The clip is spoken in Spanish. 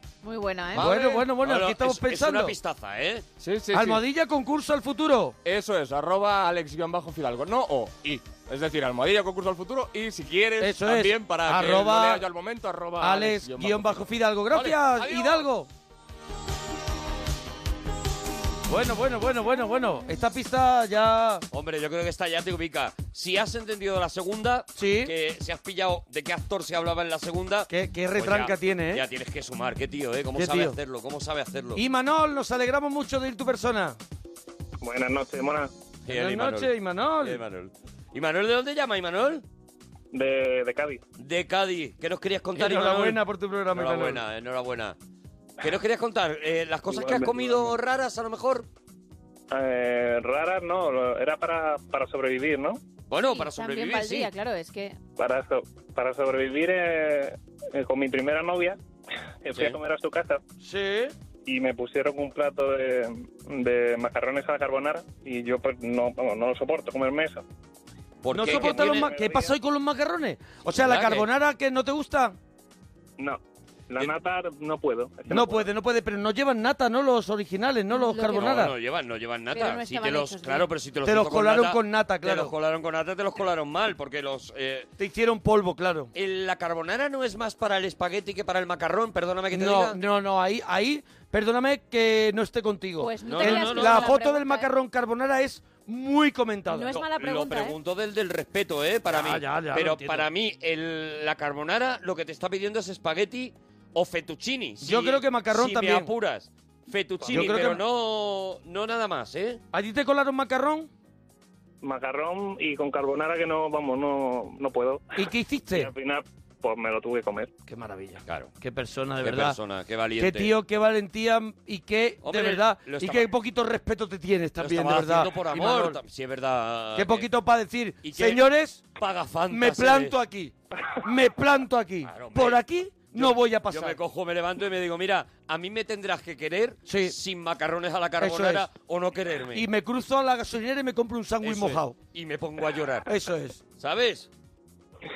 Muy buena, ¿eh? Va- Bueno, Vale. bueno, bueno, Bueno, aquí estamos es- Es pensando. una pistaza, ¿eh? Sí, sí, sí. Almohadilla concurso al futuro. Eso es, arroba alex-fidalgo. No, o y. Es decir, almohadilla concurso al futuro y si quieres Eso es. también para Arroba que lo lea yo al momento, arroba Alex, guión bajo Fidalgo. Gracias, Vale, adiós. Hidalgo. Bueno, bueno, bueno, bueno, bueno. Esta pista ya... Hombre, yo creo que está ya te ubica. Si has entendido la segunda, Sí. que si has pillado de qué actor se hablaba en la segunda, Qué, qué pues retranca ya- tiene, ¿eh? Ya tienes que sumar, qué tío, ¿eh? ¿Cómo Qué sabe tío. hacerlo? ¿Cómo sabe hacerlo? Y Manol, nos alegramos mucho de ir tu persona. Buenas noches, mona. Bien, Buenas Imanol. noches, Imanol. Bien, Imanol. ¿Y Manuel de dónde llama, Imanol? De, de Cádiz. De Cádiz. ¿Qué nos querías contar, Enhorabuena Imanol? por tu programa, Imanol. Enhorabuena, enhorabuena. ¿Qué nos querías contar? Eh, ¿Las cosas que has Igualmente, comido raras, a lo mejor? Eh, raras no, lo- era para, para sobrevivir, ¿no? Bueno, para También sobrevivir, sí. valdría, claro, es que Para, so- para sobrevivir eh, eh, con mi primera novia, que fui Sí. a comer a su casa Sí. y me pusieron un plato de, de macarrones a la carbonara y yo pues, no, vamos, no soporto comerme eso. Porque ¿No que soporta los tiene- ma- ¿Qué pasó hoy con los macarrones? O sea, la ¿Verdad que- carbonara que no te gusta. No, la Eh, nata no puedo. es que No puede, no puede, pero no llevan nata, ¿no? Los originales, no los Lo que- carbonara. No, no llevan, no llevan Pero nata. no Si te estaban los, hechos bien. claro, pero si te los Te los hizo colaron con nata, Te claro. los colaron con nata, te los colaron mal, porque los eh, Te hicieron polvo, claro. el- la carbonara no es más para el espagueti que para el macarrón, perdóname que te No, diga. no, no, ahí, ahí, perdóname que no esté contigo. Pues no te El- creas que es la mala foto pregunta, del ¿eh? macarrón carbonara es muy comentada. No es No, mala pregunta, Lo ¿eh? pregunto del del respeto, ¿eh? Para Ya, mí. ya, ya, lo Pero entiendo. para mí, el- la carbonara lo que te está pidiendo es espagueti o fettuccini. Si- Yo creo que macarrón si también. me apuras. Fettuccini, Yo creo que pero ma- no, no nada más, ¿eh? ¿A ti te colaron macarrón? Macarrón y con carbonara que no, vamos, no, no puedo. ¿Y qué Y hiciste? al final, pues me lo tuve que comer. Qué maravilla. Claro. Qué persona, de qué verdad. persona, qué valiente. Qué tío, qué valentía y qué, Hombre, de verdad, lo y estaba- qué poquito respeto te tienes Lo también, de estaba verdad. haciendo por Imanol. amor. tam- Sí, es verdad. Qué que poquito para decir, ¿Y qué? señores, Paga fantas. ¿eh? me planto aquí, me planto aquí, Claro, hombre. por aquí no voy a pasar. Yo me cojo, me levanto y me digo, mira, a mí me tendrás que querer Sí. sin macarrones a la carbonara Eso o no quererme. y me cruzo a la gasolinera y me compro un Eso sándwich es. mojado. Y me pongo a llorar. Eso es. ¿Sabes?